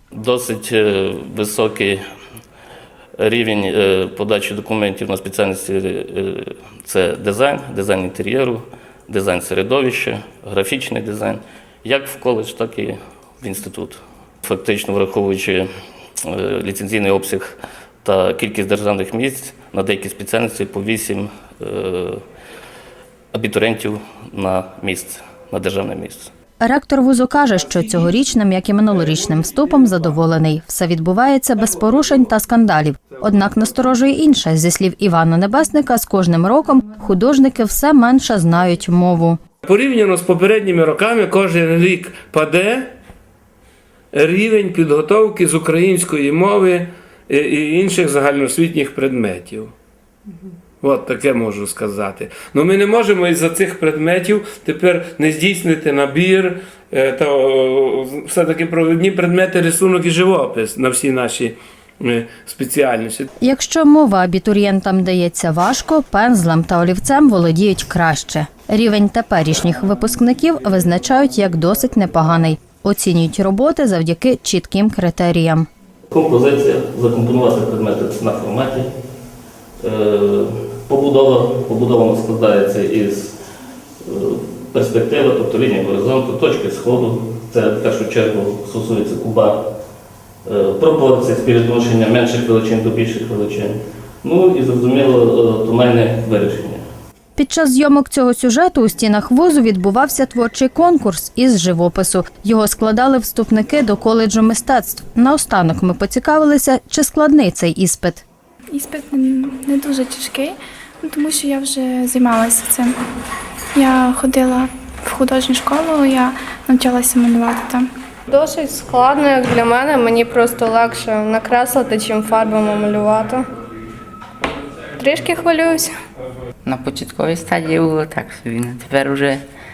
Досить е, високий рівень е, подачі документів на спеціальності е, це дизайн, дизайн інтер'єру, дизайн середовища, графічний дизайн, як в коледж, так і в інститут. Фактично, враховуючи ліцензійний обсяг та кількість державних місць на деякі спеціальності по 8 абітурієнтів на місце, на державне місце. Ректор вузу каже, що цьогорічним, як і минулорічним вступом, задоволений. Все відбувається без порушень та скандалів. Однак насторожує інше. Зі слів Івана Небесника, з кожним роком художники все менше знають мову. Порівняно з попередніми роками, кожен рік паде рівень підготовки з української мови і- і інших загальноосвітніх предметів. От таке можу сказати. Ну ми не можемо із-за цих предметів тепер не здійснити набір, е, та все-таки провідні предмети рисунок і живопис на всі наші е, спеціальності. Якщо мова абітурієнтам дається важко, пензлем та олівцем володіють краще. Рівень теперішніх випускників визначають як досить непоганий. Оцінюють роботи завдяки чітким критеріям. Композиція, закомпонувати предмети на форматі. Е, Побудова, побудова складається із е, перспективи, тобто лінії горизонту, точки сходу. Це в першу чергу стосується куба, е, пропорції, співвідношення менших величин до більших величин. Ну і зрозуміло, е, тональне вирішення. Під час зйомок цього сюжету у стінах вузу відбувався творчий конкурс із живопису. Його складали вступники до коледжу мистецтв. Наостанок ми поцікавилися, чи складний цей іспит. Іспит не дуже тяжкий, ну, тому що я вже займалася цим. Я ходила в художню школу, я навчалася малювати там. Досить складно, як для мене. Мені просто легше накреслити, чим фарбами малювати. Трішки хвилююся. На початковій стадії було так собі, а тепер вже